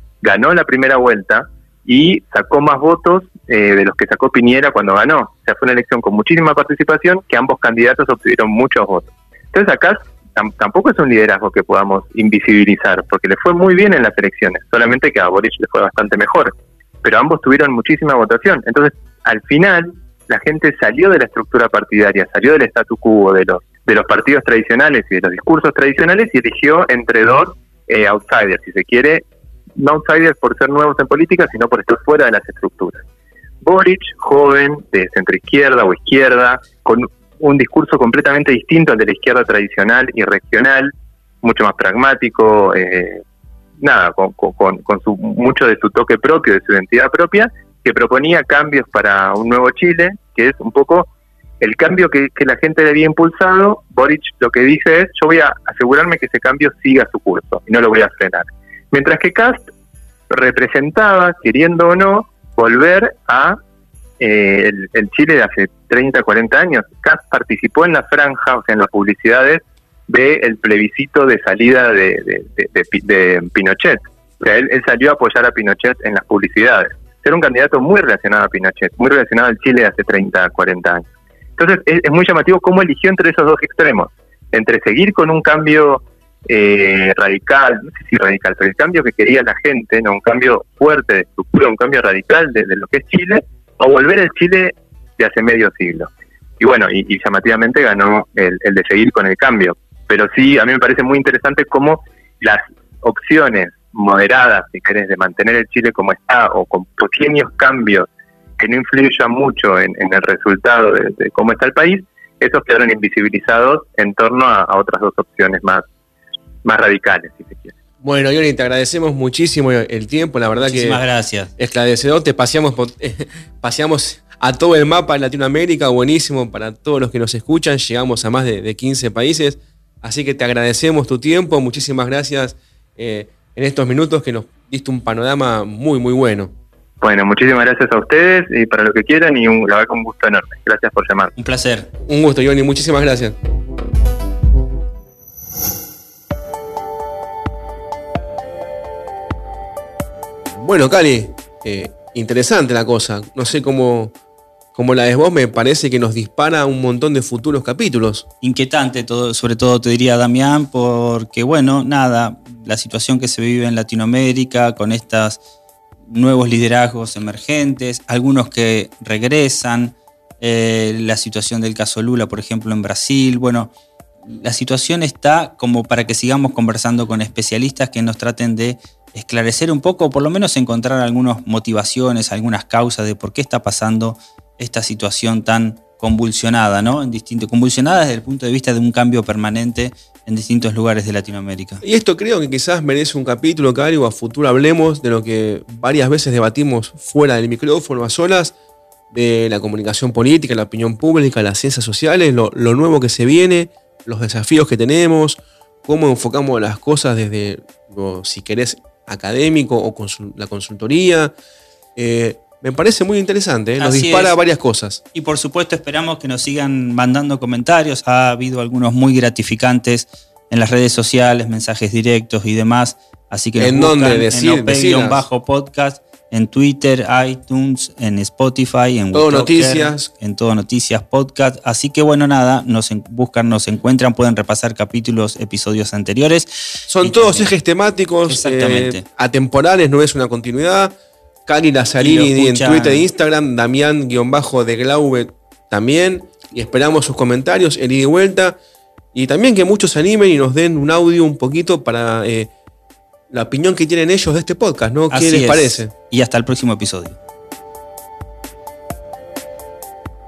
ganó la primera vuelta y sacó más votos eh, de los que sacó Piñera cuando ganó. O sea, fue una elección con muchísima participación que ambos candidatos obtuvieron muchos votos. Entonces, acá tampoco es un liderazgo que podamos invisibilizar, porque le fue muy bien en las elecciones, solamente que a Boris le fue bastante mejor. Pero ambos tuvieron muchísima votación. Entonces, al final, la gente salió de la estructura partidaria, salió del statu quo de los de los partidos tradicionales y de los discursos tradicionales y eligió entre dos eh, outsiders, si se quiere, no outsiders por ser nuevos en política, sino por estar fuera de las estructuras. Boric, joven, de centro izquierda o izquierda, con un discurso completamente distinto al de la izquierda tradicional y regional, mucho más pragmático, eh, nada, con, con, su, mucho de su toque propio, de su identidad propia, que proponía cambios para un nuevo Chile, que es un poco el cambio que, la gente le había impulsado, Boric lo que dice es, yo voy a asegurarme que ese cambio siga su curso y no lo voy a frenar. Mientras que Cast representaba, queriendo o no, volver a eh, el, Chile de hace 30, 40 años. Cast participó en la franja, o sea, en las publicidades del plebiscito de salida de, Pinochet. O sea, él, él, salió a apoyar a Pinochet en las publicidades. Era un candidato muy relacionado a Pinochet, muy relacionado al Chile de hace 30, 40 años. Entonces es, muy llamativo cómo eligió entre esos dos extremos, entre seguir con un cambio eh, radical, no sé si radical, pero el cambio que quería la gente, no un cambio fuerte de estructura, un cambio radical de, lo que es Chile, o volver al Chile de hace medio siglo. Y bueno, y, llamativamente ganó el, de seguir con el cambio. Pero sí, a mí me parece muy interesante cómo las opciones moderadas, si querés, de mantener el Chile como está, o con pequeños cambios que no influya mucho en, el resultado de, cómo está el país, esos quedaron invisibilizados en torno a, otras dos opciones más, más radicales, si se quiere. Bueno, Yoni, te agradecemos muchísimo el tiempo, la verdad Muchísimas gracias. Esclarecedor, te paseamos, paseamos a todo el mapa de Latinoamérica, buenísimo para todos los que nos escuchan, llegamos a más de, 15 países, así que te agradecemos tu tiempo, muchísimas gracias eh, en estos minutos que nos diste un panorama muy, muy bueno. Bueno, muchísimas gracias a ustedes y para lo que quieran y un, la verdad con un gusto enorme. Gracias por llamar. Un placer. Un gusto, Johnny. Muchísimas gracias. Bueno, Cali, eh, interesante la cosa. No sé cómo, cómo la ves vos, me parece que nos dispara un montón de futuros capítulos. Inquietante, todo, sobre todo te diría Damián, porque bueno, nada, la situación que se vive en Latinoamérica con estos nuevos liderazgos emergentes, algunos que regresan, eh, la situación del caso Lula, por ejemplo, en Brasil, bueno, la situación está como para que sigamos conversando con especialistas que nos traten de esclarecer un poco, o por lo menos encontrar algunas motivaciones, algunas causas de por qué está pasando esta situación tan convulsionada, ¿no? En distinto, convulsionada desde el punto de vista de un cambio permanente en distintos lugares de Latinoamérica. Y esto creo que quizás merece un capítulo, Cali, o a futuro hablemos de lo que varias veces debatimos fuera del micrófono, a solas, de la comunicación política, la opinión pública, las ciencias sociales, lo, lo nuevo que se viene, los desafíos que tenemos, cómo enfocamos las cosas desde, lo, si querés, académico o consul- la consultoría. Eh, me parece muy interesante, ¿eh? nos Así dispara es. varias cosas. Y por supuesto esperamos que nos sigan mandando comentarios. Ha habido algunos muy gratificantes en las redes sociales, mensajes directos y demás. Así que ¿En dónde? Decir- en decilas. OP-podcast, en Twitter, iTunes, en Spotify, en Todo Noticias. en Todo Noticias Podcast. Así que bueno, nada, nos buscan, nos encuentran, pueden repasar capítulos, episodios anteriores. Son todos también- ejes temáticos, Exactamente. eh, atemporales, no es una continuidad. Cali Y Lazzarini en Twitter e Instagram, Damián-de Glaube también. Y esperamos sus comentarios, el ida y vuelta. Y también que muchos se animen y nos den un audio un poquito para eh, la opinión que tienen ellos de este podcast, ¿no? ¿Qué Así les es. parece? Y hasta el próximo episodio.